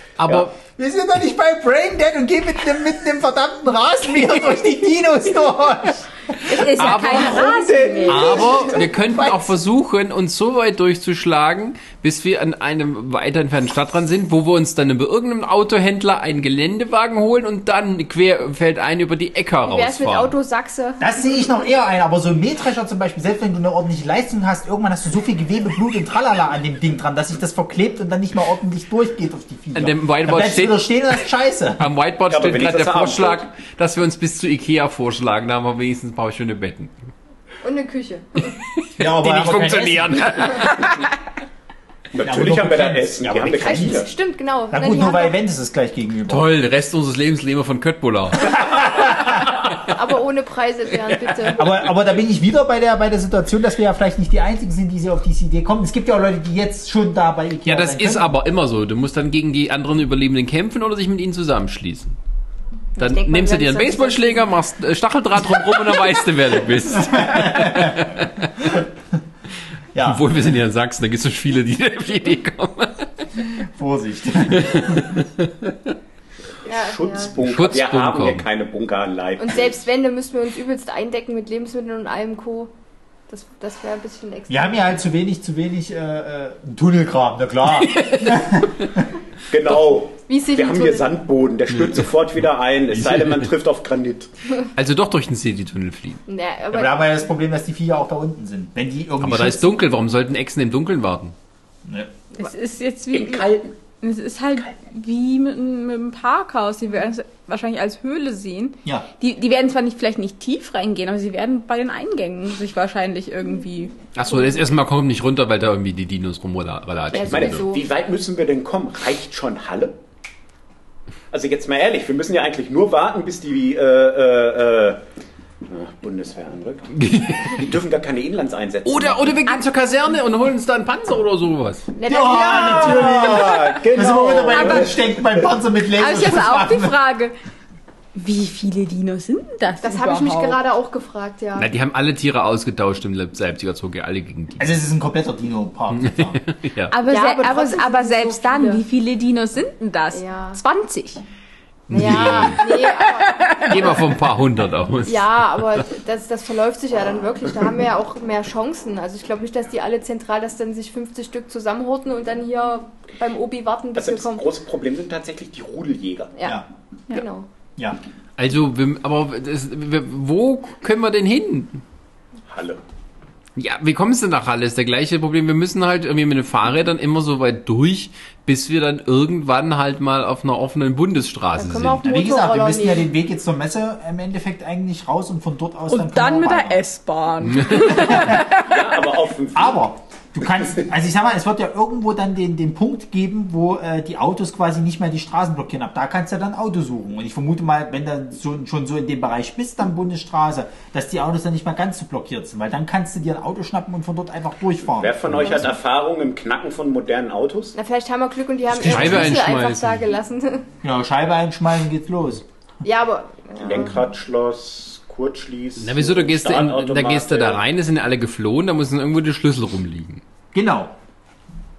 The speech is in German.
Aber Wir sind doch nicht bei Braindead und gehen mit dem, mit dem verdammten Rasenmäher durch die Dinos durch. Es ist ja Aber- kein Warum Rasen. denn? Aber wir könnten auch versuchen, uns so weit durchzuschlagen, bis wir an einem weiter entfernten Stadtrand sind, wo wir uns dann bei irgendeinem Autohändler einen Geländewagen holen und dann quer fällt ein über die Äcker Wie wär's mit rausfahren. Autosachse? Das sehe ich noch eher ein, aber so ein Mähdrescher zum Beispiel, selbst wenn du eine ordentliche Leistung hast, irgendwann hast du so viel Gewebe, Blut und Tralala an dem Ding dran, dass sich das verklebt und dann nicht mal ordentlich durchgeht auf die Viecher. An dem dann Whiteboard bleibst du steht- wieder stehen und das ist scheiße. Am Whiteboard Ja, aber steht gerade wenigstens der haben wir Vorschlag, dass wir uns bis zu Ikea vorschlagen. Da haben wir wenigstens ein paar schöne Betten, Und eine Küche. Ja, aber, die nicht aber kein Essen. funktionieren. Natürlich Ja, haben wir da aber Essen, die wir haben eine Kantine. Kantine. Stimmt, genau. Na Na, gut, die nur haben bei doch- Event ist es gleich gegenüber. Toll, den Rest unseres Lebens leben wir von Köttbullar. aber ohne Preise wären, bitte. Aber, aber da bin ich wieder bei der, bei der Situation, dass wir ja vielleicht nicht die Einzigen sind, die so auf diese Idee kommen. Es gibt ja auch Leute, die jetzt schon da bei Ikea Ja, das sein ist können. aber immer so. Du musst dann gegen die anderen Überlebenden kämpfen oder sich mit ihnen zusammenschließen. Dann denk mal, nimmst du wir dir haben einen uns doch Baseballschläger, machst äh, Stacheldraht drumrum und dann weißt du, wer du bist. Ja, Obwohl wir sind ja in Sachsen, da gibt es so viele, die auf die Idee kommen. Vorsicht. Ja, Schutzbunker. Schutzbunker. Wir haben hier keine Bunkeranleitung. Und selbst wenn, dann müssten wir uns übelst eindecken mit Lebensmitteln und allem Co. Das, das wäre ein bisschen extra. Wir haben ja halt zu wenig, zu wenig äh, äh, Tunnelgraben, na klar. Genau. Wie sieht Wir die haben hier Tunnel- Sandboden, der stürzt sofort wieder ein, es sei denn, man trifft auf Granit. Also doch durch den City-Tunnel fliehen. Nee, Aber da aber haben wir ja das Problem, dass die Viecher auch da unten sind. Wenn die irgendwie Aber da Schutz- ist dunkel, warum sollten Echsen im Dunkeln warten? Ne. Es ist jetzt Im wie. Kalten. Es ist halt wie mit, einem- mit einem Parkhaus, den wir als, wahrscheinlich als Höhle sehen. Ja. Die, die werden zwar nicht vielleicht nicht tief reingehen, aber sie werden bei den Eingängen sich wahrscheinlich irgendwie. Achso, das erste Mal kommt nicht runter, weil da irgendwie die Dinos Ja, Ich rumrelatschen. meine, Sowieso. wie weit müssen wir denn kommen? Reicht schon Halle? Also jetzt mal ehrlich, wir müssen ja eigentlich nur warten, bis die äh, äh, äh, na, Bundeswehr anrückt. Die dürfen gar keine Inlandseinsätze. Oder, oder wir gehen zur Kaserne und holen uns da einen Panzer oder sowas. nee, Ja, das- Oh, natürlich. Ja, Das ist genau. immer wieder bei Aber- aber Stecken beim Panzer mit Laser. Aber ich jetzt auch die Frage, wie viele Dinos sind denn das? das habe ich mich überhaupt? gerade auch gefragt, ja. Na, die haben alle Tiere ausgetauscht im Leipziger Zoo, ja, alle gegen die. Also es ist ein kompletter Dino-Park. sozusagen. Ja. Aber, Ja, se aber aber, aber, trotzdem sind es so selbst viele. dann, wie viele Dinos sind denn das? Ja. 20. ja, nee, aber, Gehen wir von ein paar hundert aus. ja, aber das, das verläuft sich ja dann wirklich. Da haben wir ja auch mehr Chancen. Also ich glaube nicht, dass die alle zentral, dass dann sich 50 Stück zusammenhorten und dann hier beim Obi warten, bis Also wir das kommen. große Problem sind tatsächlich die Rudeljäger. Ja, ja. genau. Ja. Also, wir, aber das, wir, wo können wir denn hin? Halle. Ja, wie kommst du nach Halle? Ist der gleiche Problem. Wir müssen halt irgendwie mit den Fahrrädern immer so weit durch, bis wir dann irgendwann halt mal auf einer offenen Bundesstraße Dann sind. können wir auch Na, Also Wie gesagt, wir Motorroller müssen ja nehmen. den Weg jetzt zur Messe im Endeffekt eigentlich raus und von dort aus Und dann können mit wir der weiter. S-Bahn. Ja, aber auf dem Weg. Aber Du kannst, also ich sag mal, es wird ja irgendwo dann den, den Punkt geben, wo äh, die Autos quasi nicht mehr die Straßen blockieren. Ab da kannst du ja dann Auto suchen. Und ich vermute mal, wenn du so, schon so in dem Bereich bist, dann Bundesstraße, dass die Autos dann nicht mehr ganz so blockiert sind, weil dann kannst du dir ein Auto schnappen und von dort einfach durchfahren. Wer von euch hat Erfahrung im Knacken von modernen Autos? Na, vielleicht haben wir Glück und die haben Scheibe ihren Schlüssel einfach einschmeißen. da gelassen. Genau, Scheibe einschmeißen, geht's los. ja, aber Lenkradschloss, Kurzschließ. Na, wieso, da gehst, du in, da Startautomatik. gehst du da rein, da sind alle geflohen, da müssen irgendwo die Schlüssel rumliegen. Genau.